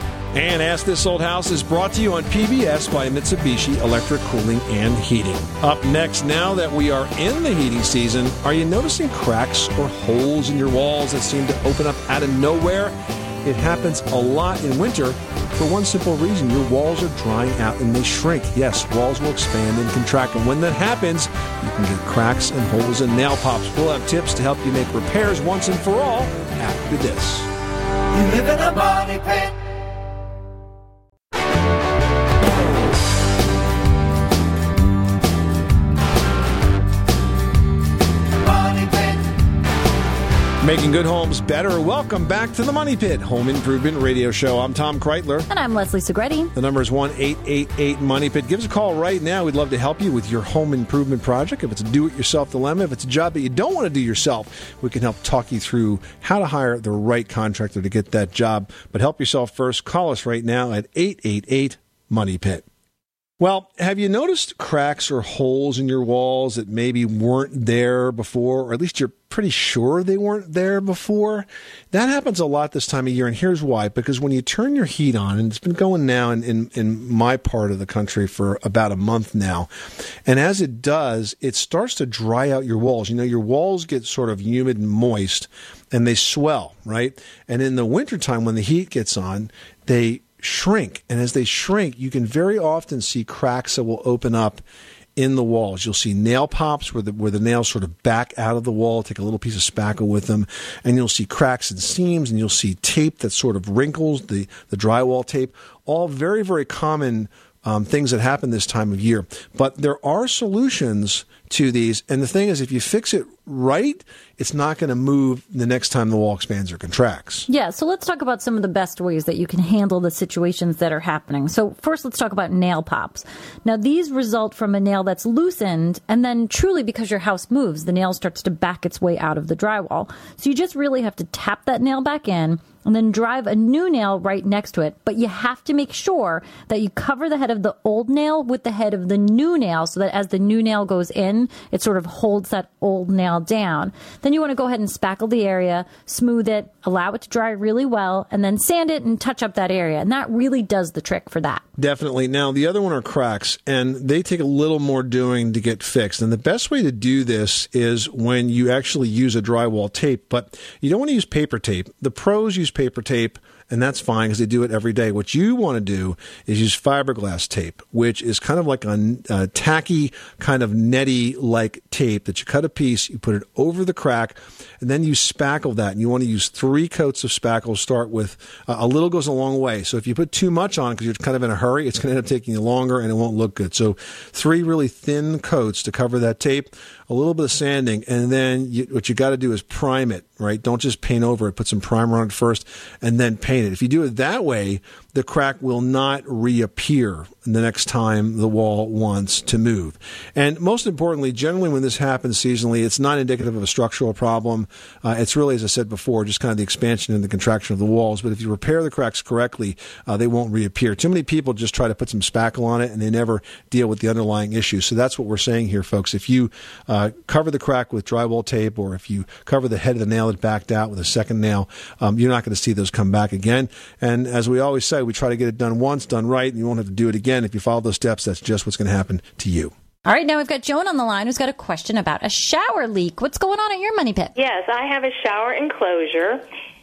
And Ask This Old House is brought to you on PBS by Mitsubishi Electric Cooling and Heating. Up next, now that we are in the heating season, are you noticing cracks or holes in your walls that seem to open up out of nowhere? It happens a lot in winter for one simple reason your walls are drying out and they shrink. Yes, walls will expand and contract, and when that happens, you can get cracks and holes and nail pops. We'll have tips to help you make repairs once and for all after this. You live in a money pit. Making good homes better. Welcome back to the Money Pit Home Improvement Radio Show. I'm Tom Kraeutler. And I'm Leslie Segrete. The number is 1 888 Money Pit. Give us a call right now. We'd love to help you with your home improvement project. If it's a do it yourself dilemma, if it's a job that you don't want to do yourself, we can help talk you through how to hire the right contractor to get that job. But help yourself first. Call us right now at 888 Money Pit. Well, have you noticed cracks or holes in your walls that maybe weren't there before, or at least you're pretty sure they weren't there before? That happens a lot this time of year, and here's why. Because when you turn your heat on, and it's been going now in, in, in my part of the country for about a month now, and as it does, it starts to dry out your walls. You know, your walls get sort of humid and moist, and they swell, right? And in the wintertime, when the heat gets on, they shrink. And as they shrink, you can very often see cracks that will open up in the walls. You'll see nail pops where the where the nails sort of back out of the wall, take a little piece of spackle with them, and you'll see cracks and seams, and you'll see tape that sort of wrinkles, the, the drywall tape, all very, very common um, things that happen this time of year. But there are solutions to these, and the thing is, if you fix it right, it's not going to move the next time the wall expands or contracts. Yeah, so let's talk about some of the best ways that you can handle the situations that are happening. So, first, let's talk about nail pops. Now, these result from a nail that's loosened, and then truly because your house moves, the nail starts to back its way out of the drywall. So, you just really have to tap that nail back in and then drive a new nail right next to it. But you have to make sure that you cover the head of the old nail with the head of the new nail so that as the new nail goes in, it sort of holds that old nail down. Then you want to go ahead and spackle the area, smooth it, allow it to dry really well, and then sand it and touch up that area. And that really does the trick for that. Definitely. Now, the other one are cracks, and they take a little more doing to get fixed. And the best way to do this is when you actually use a drywall tape, but you don't want to use paper tape. The pros use paper tape, and that's fine because they do it every day. What you want to do is use fiberglass tape, which is kind of like a, a tacky, kind of netty like tape that you cut a piece, you put it over the crack, and then you spackle that. And you want to use three coats of spackle. Start with uh, a little goes a long way. So if you put too much on because you're kind of in a hurry, it's going to end up taking you longer and it won't look good. So three really thin coats to cover that tape, a little bit of sanding, and then you, what you got to do is prime it. Right? Don't just paint over it. Put some primer on it first, and then paint it. If you do it that way, the crack will not reappear the next time the wall wants to move. And most importantly, generally when this happens seasonally, it's not indicative of a structural problem. Uh, it's really, as I said before, just kind of the expansion and the contraction of the walls. But if you repair the cracks correctly, uh, they won't reappear. Too many people just try to put some spackle on it and they never deal with the underlying issue. So that's what we're saying here, folks. If you uh, cover the crack with drywall tape or if you cover the head of the nail that backed out with a second nail, um, you're not going to see those come back again. And as we always say, we try to get it done once, done right, and you won't have to do it again. If you follow those steps, that's just what's going to happen to you. All right, now we've got Joan on the line who's got a question about a shower leak. What's going on at your money pit? Yes, I have a shower enclosure,